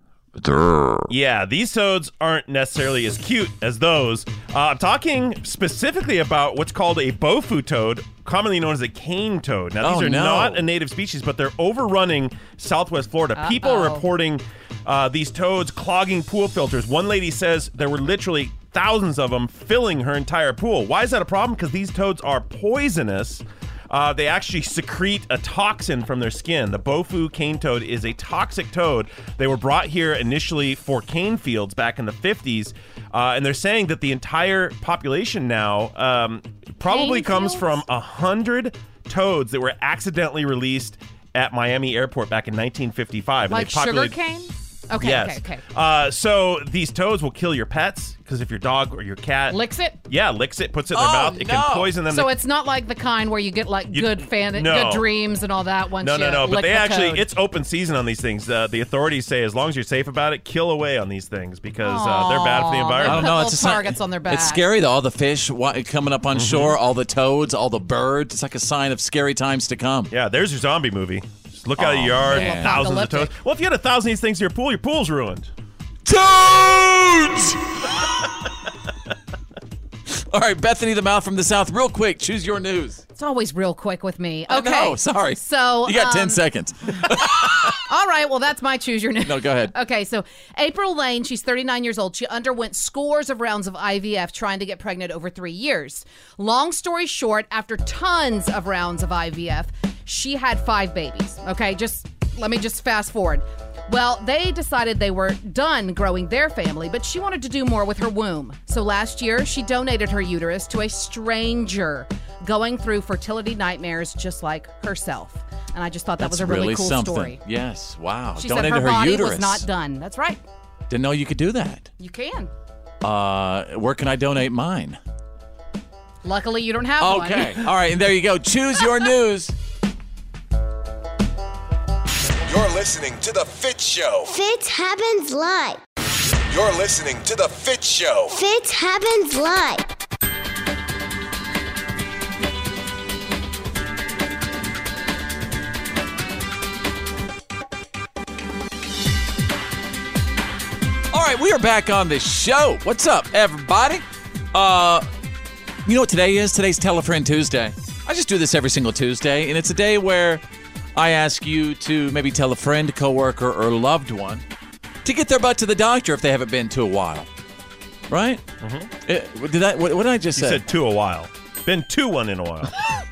Yeah, these toads aren't necessarily as cute as those. Uh, I'm talking specifically about what's called a bofu toad, commonly known as the cane toad. Now, these Oh, are no. not a native species, but they're overrunning Southwest Florida. People are Uh-oh. reporting uh, these toads clogging pool filters. One lady says there were literally thousands of them filling her entire pool. Why is that a problem? Because these toads are poisonous. Uh, they actually secrete a toxin from their skin. The Bofu cane toad is a toxic toad. They were brought here initially for cane fields back in the 50s, uh, and they're saying that the entire population now um, probably Cane comes fields? from a hundred toads that were accidentally released at Miami Airport back in 1955. and like they populated- sugar cane. Okay, yes. okay, okay. Uh, so these toads will kill your pets because if your dog or your cat Licks it. yeah, licks it, puts it in their mouth, it can poison them. So to- it's not like the kind where you get like You- good fan, no. good dreams and all that. Once no, you no, no. But lick they the actually, code. it's open season on these things. Uh, the authorities say as long as you're safe about it, kill away on these things because uh, they're bad for the environment. I don't know. It's just not- targets on their back. It's scary though. All the fish wa- coming up on shore, all the toads, all the birds. It's like a sign of scary times to come. Yeah, there's your zombie movie. Just look out of your yard, thousands of toads. Well, if you had a thousand of these things in your pool, your pool's ruined. Toads. All right, Bethany the Mouth from the South, real quick, choose your news. It's always real quick with me. I Okay. know, sorry. So you got um, 10 seconds. All right. Well, that's my choose your name. No, go ahead. Okay, so April Lane, she's 39 years old. She underwent scores of rounds of IVF trying to get pregnant over three years. Long story short, after tons of rounds of IVF, she had five babies. Okay, just let me just fast forward. Well, they decided they were done growing their family, but she wanted to do more with her womb. So last year, she donated her uterus to a stranger going through fertility nightmares just like herself. And I just thought that was a really, cool something. story. Yes, wow. She Donated said her, body uterus. was not done. That's right. Didn't know you could do that. You can. Uh, where can I donate mine? Luckily, you don't have one. Okay. All right, and there you go. Choose your news. You're listening to The Fit Show. Fitz happens live. You're listening to The Fit Show. Fitz happens live. All right, we are back on the show. What's up, everybody? Uh, you know what today is? Today's Tell a Friend Tuesday. I just do this every single Tuesday, and it's a day where I ask you to maybe tell a friend, coworker, or loved one to get their butt to the doctor if they haven't been to a while. Right? Mm-hmm. did I, what, what did I just You say? said to a while. Been to one in a while.